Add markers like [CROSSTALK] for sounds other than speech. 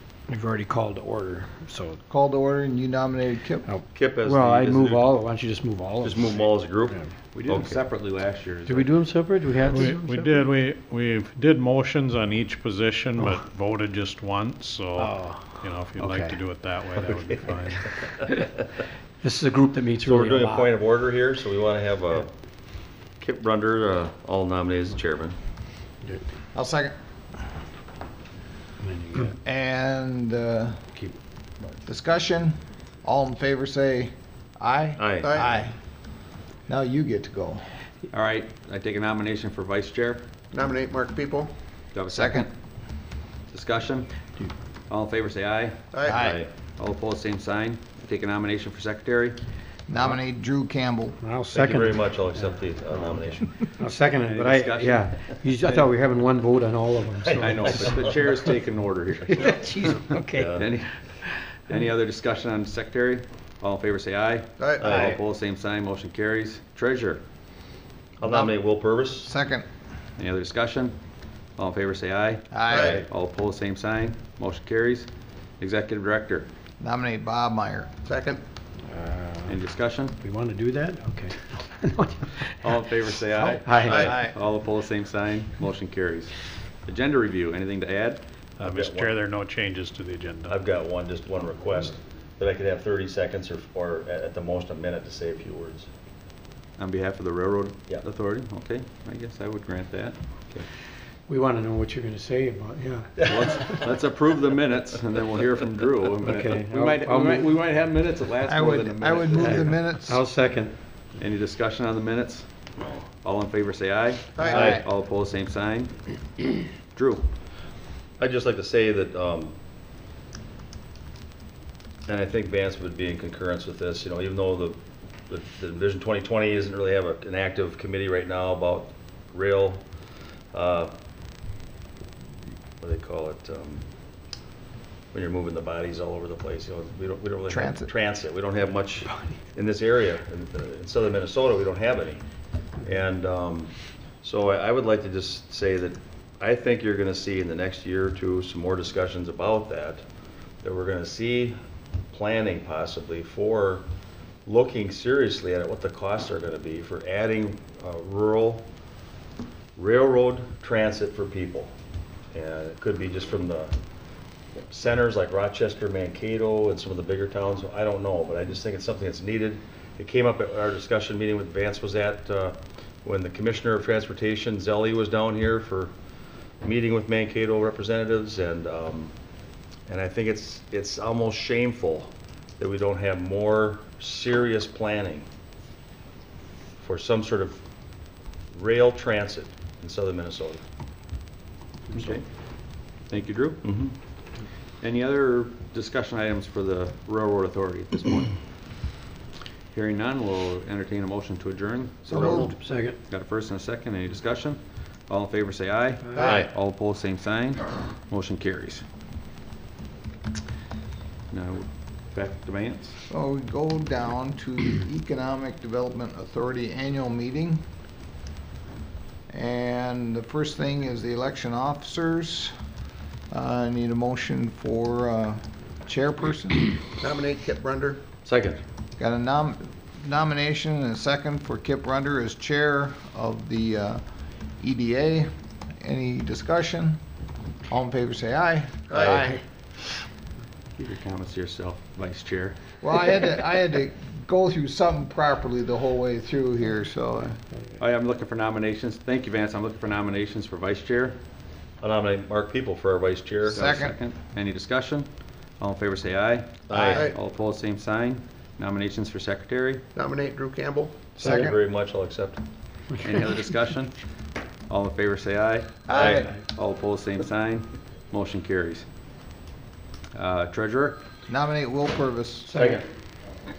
we've already called to order, so. call to order and you nominated Kip. Oh, Kip as the... Well, I'd as the- move all, why don't you just move all of Just them? move them all as a group? Yeah. We did them Okay. separately last year. Did we do them separate? Do we have to? We, do 'em we separate? did, we, we did motions on each position, but voted just once, so, Oh, you know, if you'd like to do it that way, that would be fine. [LAUGHS] this is a group that meets So we're really a doing a lot. point of order here, so we want to have uh, Kip Bruender, uh, all nominated as chairman. I'll second. And then you got- And, uh, keep- discussion, all in favor say aye. Aye. Aye. Now you get to go. All right, I take a nomination for vice chair. Nominate Mark Piepho. Do I have a second? Discussion? All in favor, say aye. Aye. All opposed, same sign. I take a nomination for secretary. Nominate Drew Campbell. I'll Thank you second very it. much, I'll accept the uh, nomination. [LAUGHS] I'll second it, but I, discussion? yeah, you I thought we were having one vote on all of them, so. [LAUGHS] I know, but the chair is taking order here. [LAUGHS] Jeez, okay. Yeah. Any, any other discussion on secretary? All in favor, say aye. Aye. All Aye. opposed, same sign, motion carries. Treasurer, I'll nominate Will Purvis. Second. any other discussion? All in favor, say aye. Aye. All opposed, same sign, motion carries. Executive director, Nominate Bob Meyer. Second. Any discussion? We want to do that? Okay. [LAUGHS] All in favor, say [LAUGHS] aye. Aye. All opposed, same sign, motion carries. Agenda review, anything to add? Uh, I've got Mr. Chair, one. there are no changes to the agenda. I've got one, just one request, that I could have 30 seconds or, or at at the most a minute to say a few words. On behalf of the Railroad Yeah. Authority? Okay, I guess I would grant that. Okay. We want to know what you're going to say about, yeah. Let's, let's approve the minutes, and then we'll hear from Drew. [LAUGHS] Okay, We I'll- might, I'll we might, move- we might have minutes that last I more than a would, minute. I would move the minutes. I'll second. Any discussion on the minutes? All in favor, say aye. Aye. All opposed, same sign. Drew? I'd just like to say that, um, and I think Vance would be in concurrence with this, you know, even though the, the the Vision 2020 doesn't really have a- an active committee right now about rail, uh, what do they call it, um, when you're moving the bodies all over the place, you know, we don't, we don't really have. Transit. Transit, we don't have much in this area, in, in southern Minnesota, we don't have any. And, um, so I, I would like to just say that I think you're gonna see in the next year or two, some more discussions about that. That we're gonna see planning possibly for looking seriously at what the costs are gonna be for adding, uh, rural railroad transit for people. And it could be just from the centers like Rochester, Mankato, and some of the bigger towns, I don't know, but I just think it's something that's needed. It came up at our discussion meeting with Vance was at, uh, when the Commissioner of Transportation, Zelle, was down here for meeting with Mankato representatives, and, um, and I think it's, it's almost shameful that that we don't have more serious planning for some sort of rail transit in southern Minnesota. Okay. Thank you, Drew. Mm-hmm. Any other discussion items for the Railroad Authority at this point? [CLEARS THROAT] Hearing none, we'll entertain a motion to adjourn. So moved. Second. Got a first and a second, any discussion? All in favor say aye. Aye. All opposed, same sign. [CLEARS THROAT] Motion carries. Now, back to Vance. So we go down to the Economic Development Authority Annual Meeting. And the first thing is the election officers. Uh, I need a motion for uh, chairperson. [CLEARS THROAT] Nominate Kip Bruender. Second. Got a nom, nomination and a second for Kip Bruender as chair of the uh, EDA. Any discussion? All in favor say aye. Aye. Keep your comments to yourself, Vice Chair. Well, I had to, I had to go through something properly the whole way through here, so. uh, I am looking for nominations. Thank you, Vance. I'm looking for nominations for Vice Chair. I nominate Mark Piepho for our vice chair. Do I have a Second. Any discussion? All in favor say aye. Aye. All opposed, same sign. Nominations for Secretary. Nominate Drew Campbell. Thank you very much, I'll accept. Any other discussion? All in favor say aye. Aye. All opposed, same sign. Motion carries. Uh, Treasurer, Nominate Will Purvis. Second.